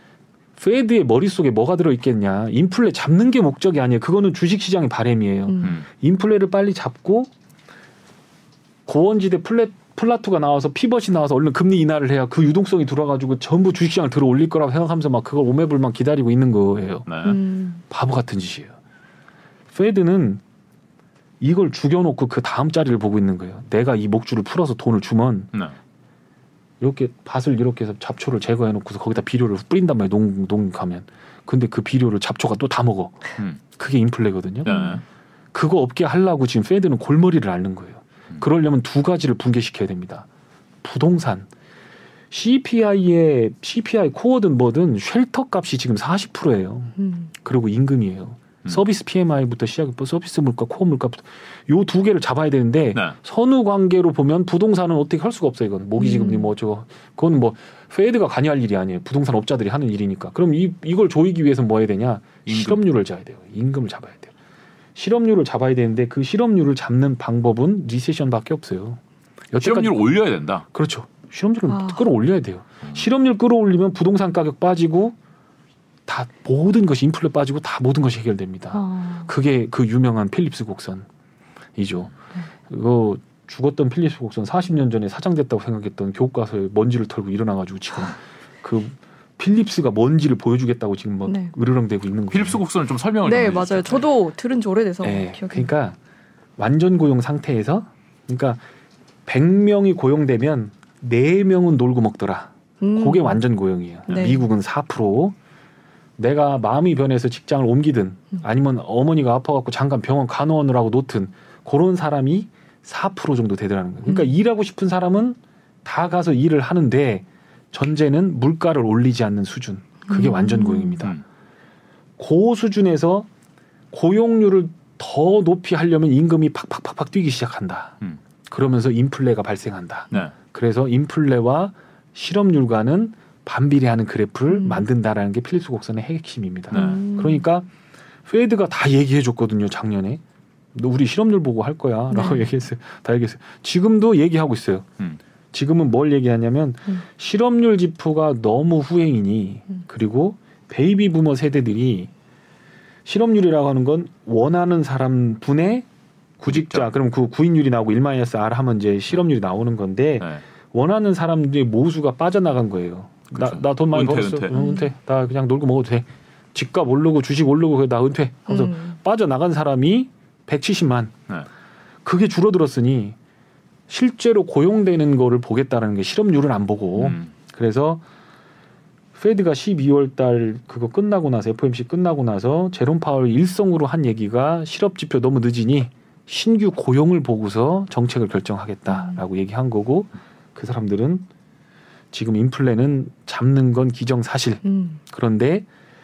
페드의 머릿속에 뭐가 들어 있겠냐? 인플레 잡는 게 목적이 아니에요. 그거는 주식 시장의 바램이에요. 음. 음. 인플레를 빨리 잡고 고원지대 플랫 플라투가 나와서 피벗이 나와서 얼른 금리 인하를 해야 그 유동성이 들어가지고 전부 주식시장을 들어 올릴 거라고 생각하면서 막 그걸 오매불만 기다리고 있는 거예요. 네. 음. 바보 같은 짓이에요. 페드는 이걸 죽여놓고 그 다음 자리를 보고 있는 거예요. 내가 이 목줄을 풀어서 돈을 주면 네. 이렇게 밭을 이렇게 해서 잡초를 제거해놓고서 거기다 비료를 뿌린단 말이에요. 농, 농가면. 근데 그 비료를 잡초가 또 다 먹어. 음. 그게 인플레거든요. 네. 그거 없게 하려고 지금 페드는 골머리를 앓는 거예요. 음. 그러려면 두 가지를 붕괴시켜야 됩니다. 부동산. CPI의 CPI 코어든 뭐든 쉘터 값이 지금 40%예요. 음. 그리고 임금이에요. 음. 서비스 PMI부터 시작해서 서비스 물가, 코어 물가부터 요 두 개를 잡아야 되는데 네. 선후 관계로 보면 부동산은 어떻게 할 수가 없어요. 이건 모기지급리 음. 뭐 저거 그건 뭐 페드가 관여할 일이 아니에요. 부동산 업자들이 하는 일이니까. 그럼 이 이걸 조이기 위해서 뭐 해야 되냐? 임금. 실업률을 잡아야 돼요. 임금을 잡아야 돼요. 실업률을 잡아야 되는데 그 실업률을 잡는 방법은 리세션밖에 없어요. 여태까지- 실업률 올려야 된다. 그렇죠. 실업률을 아. 끌어올려야 돼요. 음. 실업률 끌어올리면 부동산 가격 빠지고 다 모든 것이 인플레 빠지고 다 모든 것이 해결됩니다. 아. 그게 그 유명한 필립스 곡선이죠. 그거 죽었던 필립스 곡선 40년 전에 사장됐다고 생각했던 교과서에 먼지를 털고 일어나가지고 지금 그 필립스가 뭔지를 보여주겠다고 지금 뭐 네. 으르렁대고 있는 거예요. 필립스 곡선을 좀 설명을 네, 좀 맞아요. 저도 들은 지 오래돼서 네, 기억이. 그러니까 완전 고용 상태에서 그러니까 100명이 고용되면 4명은 놀고 먹더라. 음. 그게 완전 고용이에요. 네. 미국은 4%. 내가 마음이 변해서 직장을 옮기든 음. 아니면 어머니가 아파갖고 잠깐 병원 간호원을 하고 놓든 그런 사람이 4% 정도 되더라는 거예요. 그러니까 음. 일하고 싶은 사람은 다 가서 일을 하는데 전제는 물가를 올리지 않는 수준. 그게 음. 완전 고용입니다. 음. 그 수준에서 고용률을 더 높이 하려면 임금이 팍팍팍팍 뛰기 시작한다. 음. 그러면서 인플레가 발생한다. 네. 그래서 인플레와 실업률과는 반비례하는 그래프를 음. 만든다라는 게 필립스 곡선의 핵심입니다. 네. 음. 그러니까 페드가 다 얘기해 줬거든요 작년에. 너 우리 실업률 보고 할 거야라고 네. 얘기했어요. 다 얘기했어요. 지금도 얘기하고 있어요. 음. 지금은 뭘 얘기하냐면 음. 실업률 지표가 너무 후행이니 음. 그리고 베이비 부머 세대들이 실업률이라고 하는 건 원하는 사람 분의 구직자. 그럼 그 구인율이 나오고 1 마이너스 R 하면 이제 실업률이 나오는 건데 네. 원하는 사람들의 모수가 빠져나간 거예요. 그렇죠. 나돈 많이 은퇴, 벌었어. 은퇴. 응, 은퇴. 나 그냥 놀고 먹어도 돼. 집값 오르고 주식 오르고 그래, 나 은퇴. 하면서 음. 빠져나간 사람이 170만. 네. 그게 줄어들었으니 실제로 고용되는 거를 보겠다라는 게 실업률은 안 보고 음. 그래서 페드가 12월 달 그거 끝나고 나서 FOMC 끝나고 나서 제롬 파월 일성으로 한 얘기가 실업 지표 너무 늦으니 신규 고용을 보고서 정책을 결정하겠다라고 얘기한 거고 그 사람들은 지금 인플레는 잡는 건 기정사실. 음. 그런데